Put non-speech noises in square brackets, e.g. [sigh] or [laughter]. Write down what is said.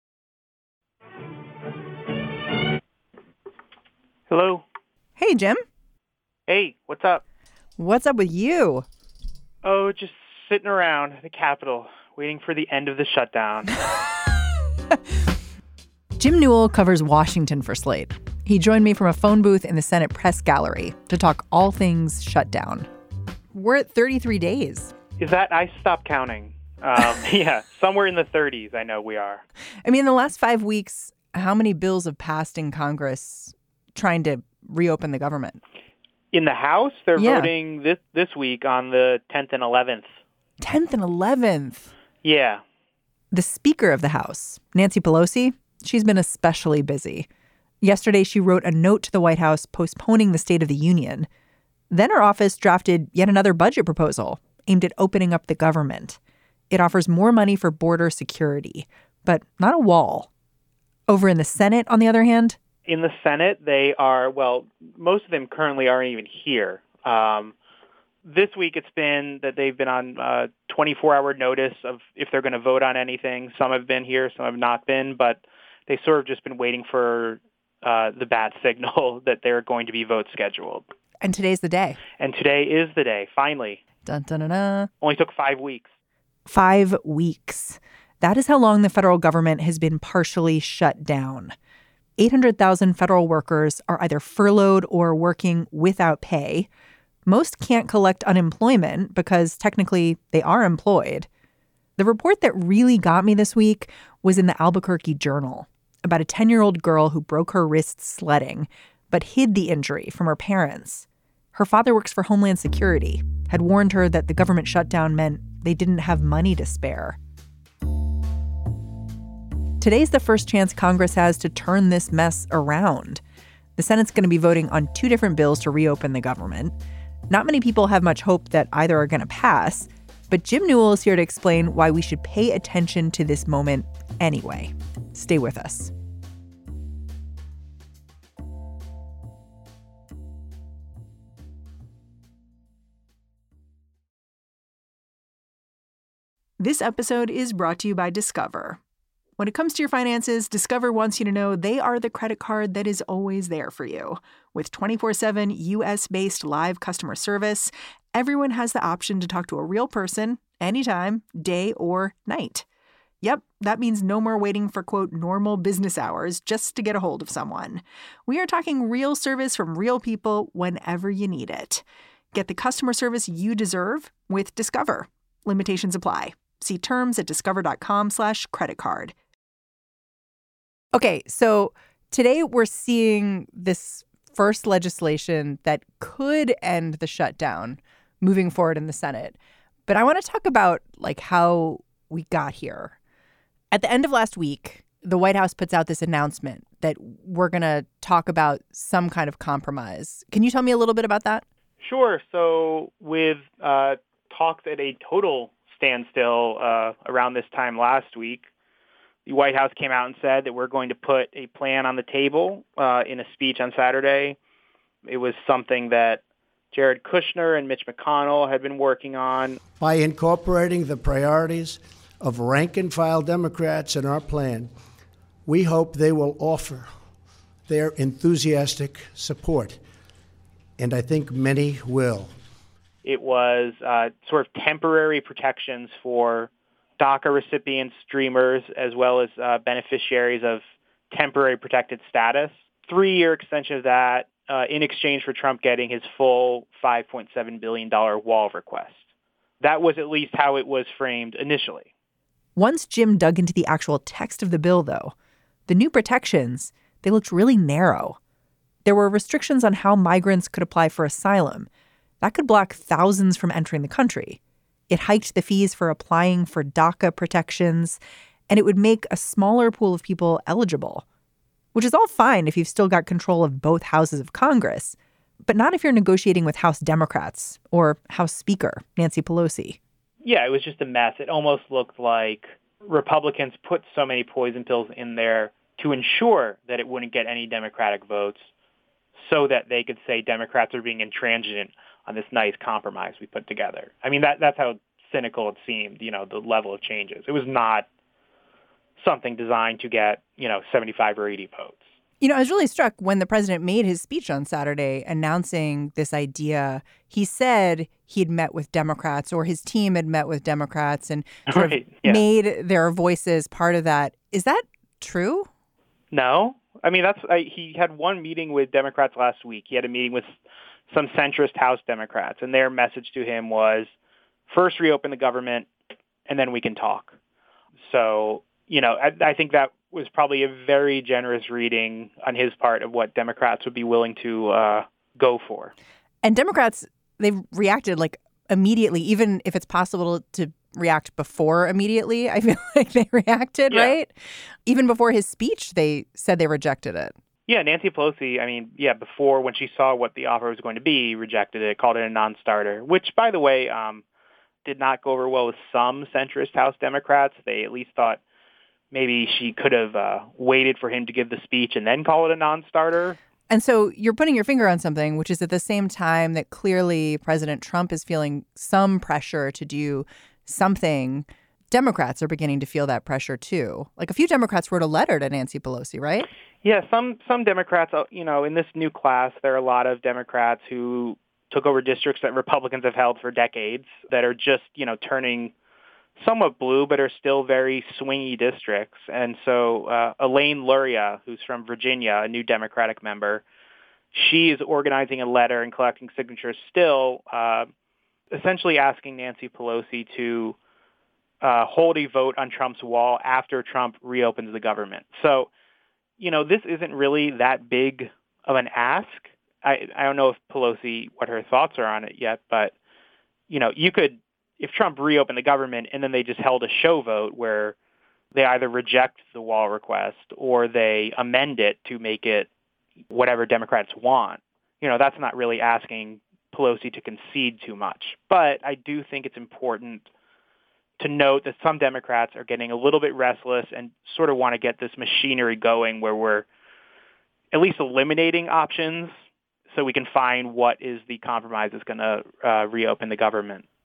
Hello. Hey, Jim. Hey, what's up? What's up with you? Oh, just sitting around the Capitol, waiting for the end of the shutdown. [laughs] Jim Newell covers Washington for Slate. He joined me from a phone booth in the Senate press gallery to talk all things shutdown. We're at 33 days. Is that I stopped counting? Um, [laughs] yeah, somewhere in the 30s. I know we are. I mean, in the last five weeks, how many bills have passed in Congress trying to reopen the government? In the House, they're Yeah. voting this this week on the 10th and 11th. 10th and 11th. Yeah. The Speaker of the House, Nancy Pelosi, she's been especially busy. Yesterday, she wrote a note to the White House postponing the State of the Union. Then her office drafted yet another budget proposal aimed at opening up the government. It offers more money for border security, but not a wall. Over in the Senate, on the other hand, In the Senate, they are well. Most of them currently aren't even here. Um, this week, it's been that they've been on uh, 24-hour notice of if they're going to vote on anything. Some have been here, some have not been, but they sort of just been waiting for uh, the bat [laughs] signal that there are going to be votes scheduled. and today's the day. And today is the day. Finally, Dun, dun, dun, dun. only took five weeks. Five weeks. That is how long the federal government has been partially shut down. 800,000 federal workers are either furloughed or working without pay. Most can't collect unemployment because technically they are employed. The report that really got me this week was in the Albuquerque Journal about a 10 year old girl who broke her wrist sledding, but hid the injury from her parents. Her father works for Homeland Security, had warned her that the government shutdown meant they didn't have money to spare. Today's the first chance Congress has to turn this mess around. The Senate's going to be voting on two different bills to reopen the government. Not many people have much hope that either are going to pass, but Jim Newell is here to explain why we should pay attention to this moment anyway. Stay with us. This episode is brought to you by Discover. When it comes to your finances, Discover wants you to know they are the credit card that is always there for you. With 24 7 US based live customer service, everyone has the option to talk to a real person anytime, day or night. Yep, that means no more waiting for quote normal business hours just to get a hold of someone. We are talking real service from real people whenever you need it. Get the customer service you deserve with Discover. Limitations apply. See terms at discover.com slash credit card. Okay, so today we're seeing this first legislation that could end the shutdown moving forward in the Senate. But I want to talk about like how we got here. At the end of last week, the White House puts out this announcement that we're going to talk about some kind of compromise. Can you tell me a little bit about that? Sure. So with uh, talks at a total standstill uh, around this time last week, the White House came out and said that we're going to put a plan on the table uh, in a speech on Saturday. It was something that Jared Kushner and Mitch McConnell had been working on. By incorporating the priorities of rank and file Democrats in our plan, we hope they will offer their enthusiastic support. And I think many will. It was uh, sort of temporary protections for DACA recipients, dreamers, as well as uh, beneficiaries of temporary protected status. Three-year extension of that uh, in exchange for Trump getting his full $5.7 billion wall request. That was at least how it was framed initially. Once Jim dug into the actual text of the bill, though, the new protections, they looked really narrow. There were restrictions on how migrants could apply for asylum. That could block thousands from entering the country. It hiked the fees for applying for DACA protections, and it would make a smaller pool of people eligible, which is all fine if you've still got control of both houses of Congress, but not if you're negotiating with House Democrats or House Speaker Nancy Pelosi. Yeah, it was just a mess. It almost looked like Republicans put so many poison pills in there to ensure that it wouldn't get any Democratic votes so that they could say Democrats are being intransigent on this nice compromise we put together. I mean, that that's how cynical it seemed, you know, the level of changes. It was not something designed to get, you know, 75 or 80 votes. You know, I was really struck when the president made his speech on Saturday announcing this idea. He said he'd met with Democrats or his team had met with Democrats and right, yeah. made their voices part of that. Is that true? No. I mean, that's I, he had one meeting with Democrats last week. He had a meeting with some centrist House Democrats, and their message to him was first reopen the government, and then we can talk. So, you know, I, I think that was probably a very generous reading on his part of what Democrats would be willing to uh, go for. And Democrats, they've reacted like immediately, even if it's possible to react before immediately. I [laughs] feel like they reacted, Yeah. right? Even before his speech, they said they rejected it. Yeah, Nancy Pelosi, I mean, yeah, before when she saw what the offer was going to be, rejected it, called it a non-starter, which, by the way, um, did not go over well with some centrist House Democrats. They at least thought maybe she could have uh, waited for him to give the speech and then call it a non-starter. And so you're putting your finger on something, which is at the same time that clearly President Trump is feeling some pressure to do something. Democrats are beginning to feel that pressure too. Like a few Democrats wrote a letter to Nancy Pelosi, right? Yeah, some some Democrats, uh, you know, in this new class, there are a lot of Democrats who took over districts that Republicans have held for decades that are just, you know, turning somewhat blue, but are still very swingy districts. And so uh, Elaine Luria, who's from Virginia, a new Democratic member, she is organizing a letter and collecting signatures still, uh, essentially asking Nancy Pelosi to uh, hold a vote on Trump's wall after Trump reopens the government. So, you know, this isn't really that big of an ask. I, I don't know if Pelosi, what her thoughts are on it yet, but, you know, you could, if Trump reopened the government and then they just held a show vote where they either reject the wall request or they amend it to make it whatever Democrats want, you know, that's not really asking Pelosi to concede too much. But I do think it's important to note that some Democrats are getting a little bit restless and sort of want to get this machinery going where we're at least eliminating options so we can find what is the compromise that's going to uh, reopen the government.